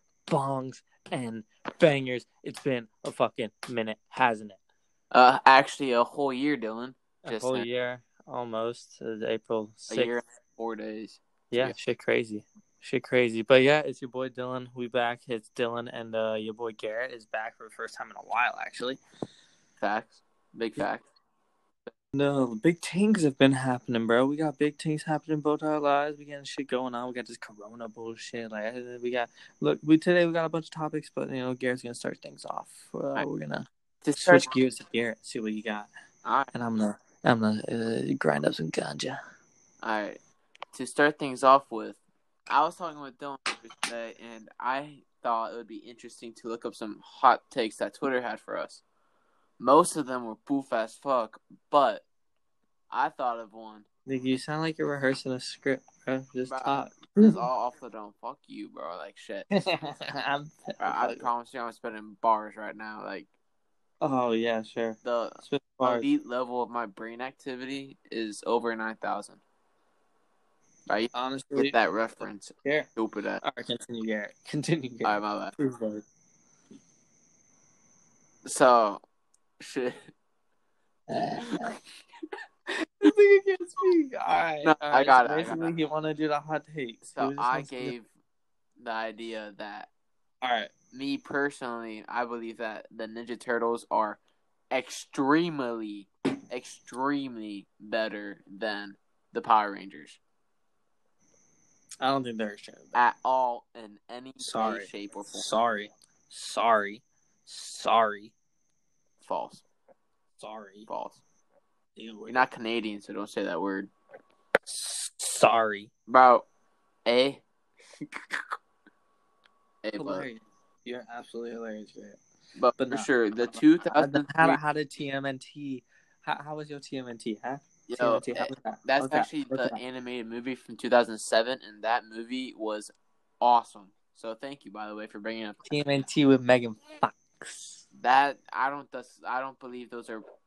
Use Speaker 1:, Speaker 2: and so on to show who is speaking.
Speaker 1: Bongs, and Bangers. It's been a fucking minute, hasn't it?
Speaker 2: Uh, actually, a whole year, Dylan.
Speaker 1: A
Speaker 2: Just
Speaker 1: whole
Speaker 2: now.
Speaker 1: year almost. It's April
Speaker 2: A
Speaker 1: 6th.
Speaker 2: year, and four days.
Speaker 1: Yeah,
Speaker 2: Yeah.
Speaker 1: shit crazy. Shit crazy. But yeah, it's your boy Dylan. We back. It's Dylan, and uh, your boy Garrett is back for the first time in a while, actually.
Speaker 2: Facts. Big fact.
Speaker 1: No, big things have been happening, bro. We got big things happening in both our lives. We got shit going on. We got this corona bullshit. Like eh, we got look, we today we got a bunch of topics, but you know, Garrett's gonna start things off. Uh,
Speaker 2: Alright.
Speaker 1: we're gonna
Speaker 2: To start,
Speaker 1: switch gears to Garrett, see what you got,
Speaker 2: all right,
Speaker 1: and I'm gonna I'm gonna uh, grind up some ganja.
Speaker 2: all right. To start things off with, I was talking with Dylan the other day, and I thought it would be interesting to look up some hot takes that Twitter had for us. Most of them were poof as fuck, but I thought of one.
Speaker 1: Like, you sound like you're rehearsing a script, bro. Just
Speaker 2: Bro.
Speaker 1: talk.
Speaker 2: It's all off the dome. Fuck you, bro. Like shit.
Speaker 1: I'm-
Speaker 2: Bro, I promise you, I'm spending bars right now. Like
Speaker 1: oh yeah, sure.
Speaker 2: the
Speaker 1: Spit bars.
Speaker 2: elite level of my brain activity is over 9,000. Right?
Speaker 1: Honestly,
Speaker 2: Get that reference.
Speaker 1: Garrett.
Speaker 2: Stupid ass.
Speaker 1: All right, continue, Garrett. Continue, Garrett.
Speaker 2: Alright, my bad.
Speaker 1: Proof of it.
Speaker 2: So, shit.
Speaker 1: I think I can't speak. All right.
Speaker 2: No,
Speaker 1: all
Speaker 2: I
Speaker 1: right.
Speaker 2: got
Speaker 1: so
Speaker 2: it, I got
Speaker 1: Basically,
Speaker 2: it.
Speaker 1: you want to do the hot takes.
Speaker 2: So,
Speaker 1: You just
Speaker 2: I
Speaker 1: wanna-
Speaker 2: gave the idea that
Speaker 1: All right.
Speaker 2: me personally, I believe that the Ninja Turtles are extremely, extremely better than the Power Rangers
Speaker 1: I don't think they're extreme.
Speaker 2: at all in any way,
Speaker 1: Sorry.
Speaker 2: shape, or form.
Speaker 1: Sorry. Sorry. Sorry.
Speaker 2: False.
Speaker 1: Sorry.
Speaker 2: False.
Speaker 1: Dude,
Speaker 2: You're not Canadian, so don't say that word.
Speaker 1: Sorry.
Speaker 2: Bro, eh? eh but,
Speaker 1: Hilarious. You're absolutely hilarious, Garrett.
Speaker 2: but,
Speaker 1: But
Speaker 2: for
Speaker 1: no.
Speaker 2: sure, the
Speaker 1: How,
Speaker 2: 2003,
Speaker 1: how, how did TMNT? How, how was your TMNT? Huh?
Speaker 2: yo,
Speaker 1: TMNT. How
Speaker 2: eh,
Speaker 1: was that?
Speaker 2: that's
Speaker 1: How's that?
Speaker 2: actually
Speaker 1: How's
Speaker 2: the
Speaker 1: that?
Speaker 2: animated movie from 2007, and that movie was awesome. So thank you, by the way, for bringing up
Speaker 1: TMNT with Megan Fox.
Speaker 2: that. I don't, that's, I don't believe those are,